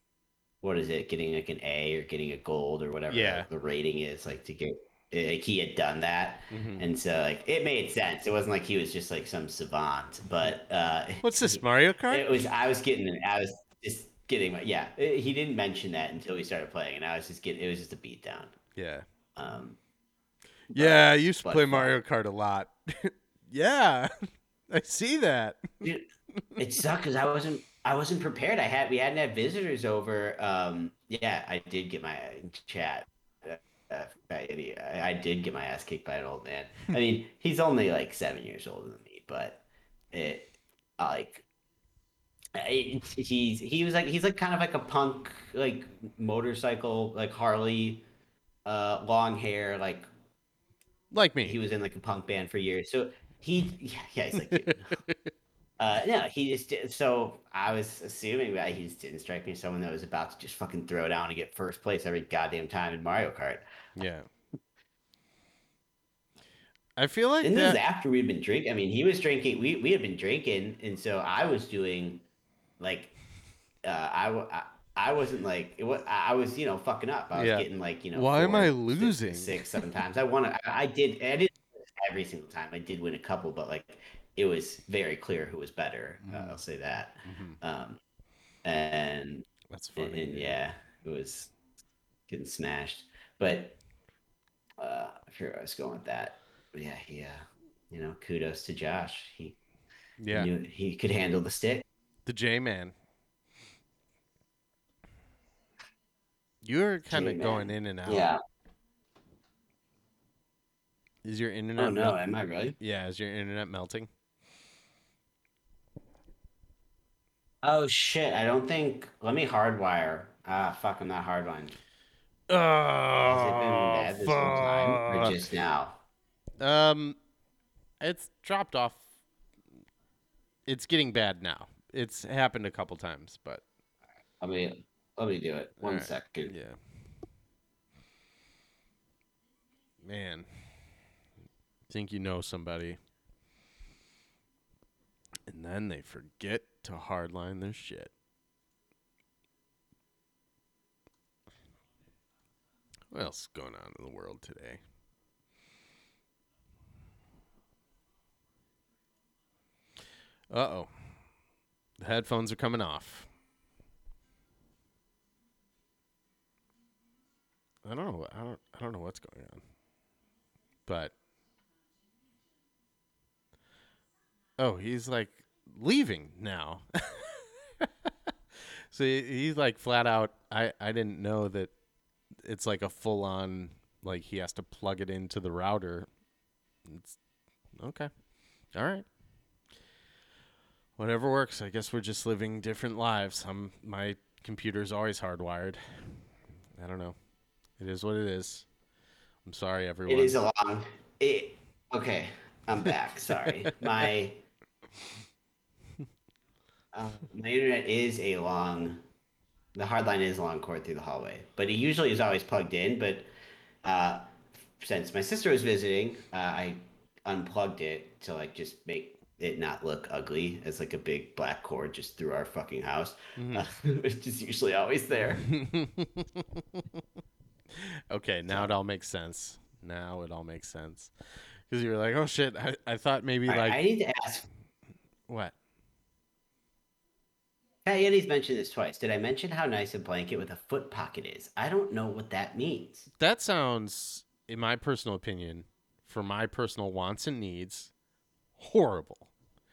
what is it? Getting like an A or getting a gold or whatever Yeah. the, the rating is. Like to get. Like he had done that, Mhm. and so like it made sense. It wasn't like he was just like some savant, but uh What's this Mario Kart? It was I was getting I was just getting my yeah. eh, He didn't mention that until we started playing, and I was just getting it was just a beat down. Yeah. Um, Yeah, I used to but play. Mario Kart a lot. yeah. I see that. Dude, it sucked because I wasn't I wasn't prepared. I had we hadn't had visitors over. Um, yeah, I did get my chat. Uh, I, I did get my ass kicked by an old man. I mean, he's only like seven years older than me, but it like I- he's he was like he's like kind of like a punk like motorcycle like Harley, uh, long hair like Like me. he was in like a punk band for years. So he yeah, yeah he's like you. Uh, no, he just did. So I was assuming that he just didn't strike me as someone that was about to just fucking throw down and get first place every goddamn time in Mario Kart. yeah. I feel like And this is after we'd been drinking. I mean, he was drinking. We we had been drinking, and so I was doing, like, uh, I I, I wasn't like it was. I was you know fucking up. I was Yeah. getting like you know. Why am I four, losing? Six, six seven times. I won. I, I did. I did every single time. I did win a couple, but like it was very clear who was better. Uh, Mm. I'll say that. Mhm. Um, and That's funny. and yeah, it was getting smashed. But uh, I forget where I was going with that. But yeah, he, uh, you know, kudos to Josh. He, Yeah. he, he could handle the stick. The J Man. You're kind of J-Man. going in and out. Yeah. Is your internet? Oh no, mel- am I really? Yeah. Is your internet melting? Oh shit! I don't think. Let me hardwire. Ah, fuck! I'm not hardwired. Oh, Has it been bad this whole time or fuck. just now? Um, it's dropped off. It's getting bad now. It's happened a couple times, but Let me let me do it. One Alright. second. yeah. Man, think you know somebody, and then they forget to hardline their shit. What else is going on in the world today? Uh oh. The headphones are coming off. I don't know. I don't. I don't know what's going on. But oh, he's like leaving now. so he's like flat out. I I didn't know that it's like a full on like he has to plug it into the router. It's okay. All right. Whatever works. I guess we're just living different lives. I'm my computer's always hardwired. I don't know. It is what it is. I'm sorry, everyone. It is a long. It, okay, I'm back. Sorry, my my internet is a long. The hard line is a long cord through the hallway, but it usually is always plugged in. But uh, since my sister was visiting, uh, I unplugged it to like just make it not look ugly as like a big black cord just through our fucking house, Mhm. uh, which is usually always there. okay, now it all makes sense. Now it all makes sense. Because you were like, oh shit, I, I thought maybe All right, like I need to ask what? Fat Yeti's mentioned this twice. Did I mention how nice a blanket with a foot pocket is? I don't know what that means. That sounds, in my personal opinion, for my personal wants and needs, horrible.